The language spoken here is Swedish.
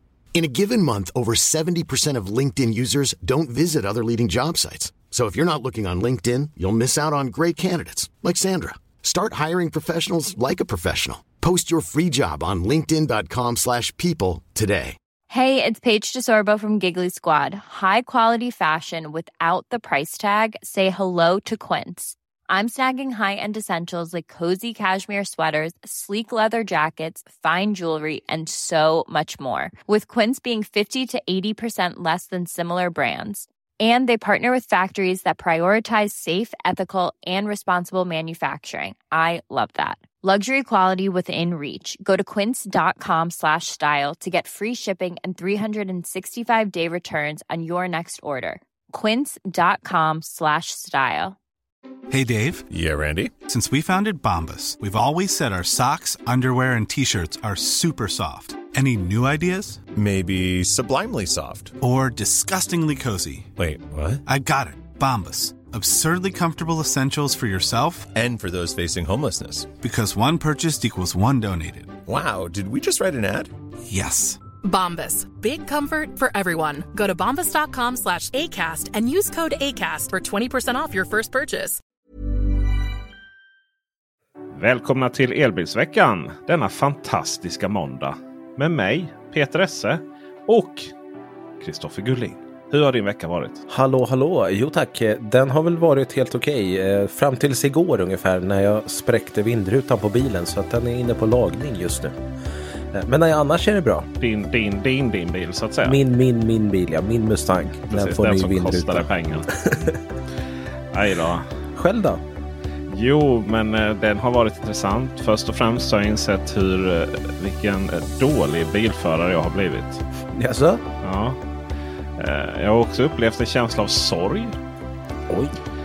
In a given month, over 70% of LinkedIn users don't visit other leading job sites. So if you're not looking on LinkedIn, you'll miss out on great candidates like Sandra. Start hiring professionals like a professional. Post your free job on linkedin.com/people today. Hey, it's Paige DeSorbo from Giggly Squad. High quality fashion without the price tag. Say hello to Quince. I'm snagging high-end essentials like cozy cashmere sweaters, sleek leather jackets, fine jewelry, and so much more. With Quince being 50 to 80% less than similar brands. And they partner with factories that prioritize safe, ethical, and responsible manufacturing. I love that. Luxury quality within reach. Go to quince.com slash style to get free shipping and 365 day returns on your next order. Quince.com slash style. Hey Dave, Yeah, Randy. since we founded Bombus, we've always said our socks, underwear, and t shirts are super soft. Any new ideas? Maybe sublimely soft. Or disgustingly cozy? Wait, what? I got it. Bombus. Absurdly comfortable essentials for yourself And for those facing homelessness. because one purchased equals one donated. Wow, did we just write an ad? Yes. Bombas. Big comfort for everyone. Go to bombas.com slash ACAST and use code ACAST for 20% off your first purchase. Välkomna till Elbilsveckan denna fantastiska måndag. Med mig, Peter Esse och Kristoffer Gullin. Hur har din vecka varit? Hallå, hallå! Jo tack, den har väl varit helt okej. Eh, Fram tills igår ungefär när jag spräckte vindrutan på bilen så att den är inne på lagning just nu. Eh, Men nej, annars är det bra. Din, din, din, din bil så att säga. Min, min, min bil ja, min Mustang. Precis, den får den ny som vindruta. dig pengar. Nej då. Själv då? Jo, men eh, den har varit intressant. Först och främst har jag insett hur, vilken dålig bilförare jag har blivit. Jaså? Ja. Eh, Jag har också upplevt en känsla av sorg. Oj.